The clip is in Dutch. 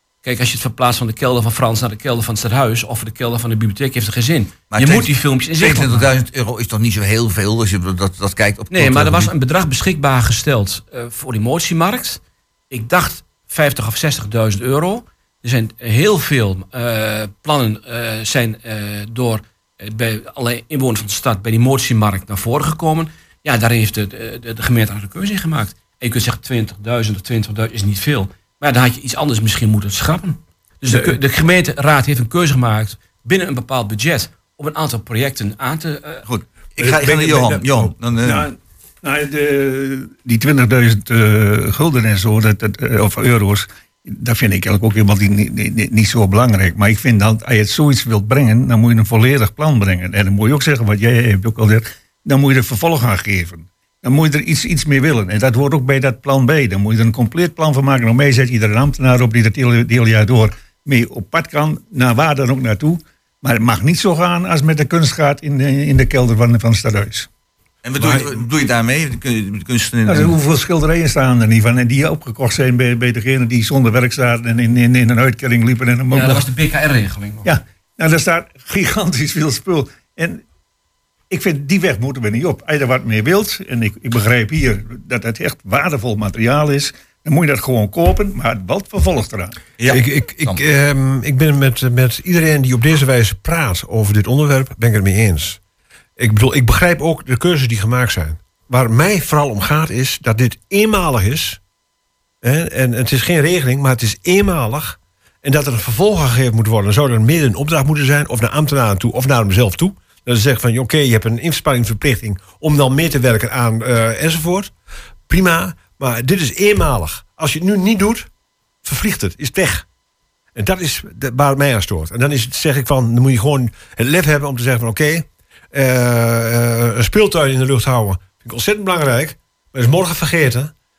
Kijk, als je het verplaatst van de kelder van Frans naar de kelder van het stadhuis of de kelder van de bibliotheek, heeft er geen zin. Maar je moet die filmpjes maken. 22.000 euro is toch niet zo heel veel als je dat, dat kijkt op Nee, maar er was een bedrag beschikbaar gesteld eh, voor die motiemarkt. Ik dacht 50 of 60.000 euro. Er zijn heel veel eh, plannen zijn door bij allerlei inwoners van de stad bij die motiemarkt naar voren gekomen. Ja, daar heeft de, de, de gemeente een keuze in gemaakt. En je kunt zeggen 20.000 of 20.000 is niet veel. Maar dan had je iets anders misschien moeten schrappen. Dus de, de gemeenteraad heeft een keuze gemaakt binnen een bepaald budget om een aantal projecten aan te. eh, Goed, ik ga, ik ga naar Johan. Johan, dan, eh, Nou, nou, de, die 20.000 eh, gulden en zo, dat, dat, eh, of euro's, dat vind ik eigenlijk ook helemaal niet, niet, niet, niet zo belangrijk. Maar ik vind dat als je het zoiets wilt brengen, dan moet je een volledig plan brengen. En dan moet je ook zeggen, wat jij hebt ook al gezegd, dan moet je er vervolg aan geven. Dan moet je er iets, iets mee willen. En dat hoort ook bij dat plan B. Dan moet je er een compleet plan van maken. Daarmee zet je er een ambtenaar op die het hele, het hele jaar door mee op pad kan, naar waar dan ook naartoe. Maar het mag niet zo gaan als met de kunst gaat in de, in de kelder van, van het stadhuis. en wat doe, je, wat doe je daarmee? De Nou, hoeveel schilderijen staan er niet van? En die opgekocht zijn bij, bij degene die zonder werk zaten en in, in, in een uitkering liepen. En een ja, dat was de BKR-regeling. nog. ja, nou, daar staat gigantisch veel spul. En ik vind, die weg moeten we niet op. Als je er wat mee wilt, en ik, ik begrijp hier dat het echt waardevol materiaal is, dan moet je dat gewoon kopen, maar wat vervolgt eraan? Ja. Ik, ik, ik, ehm, ik ben het met, met iedereen die op deze wijze praat over dit onderwerp, ben ik het mee eens. Ik bedoel, ik begrijp ook de keuzes die gemaakt zijn. Waar mij vooral om gaat is dat dit eenmalig is. Hè, en het is geen regeling, maar het is eenmalig. En dat er een vervolg aan gegeven moet worden. Dan zou er midden een opdracht moeten zijn, of naar ambtenaren toe, of naar mezelf toe. Ze zeggen van, oké, je hebt een inspanningsverplichting om dan mee te werken aan eh, enzovoort. Prima, maar dit is eenmalig. Als je het nu niet doet, vervliegt het, is het weg. En dat is waar het mij aan stoort. En dan is het, zeg ik van, dan moet je gewoon het lef hebben om te zeggen van oké, eh, eh, een speeltuin in de lucht houden. Vind ik ontzettend belangrijk. Maar is morgen vergeten.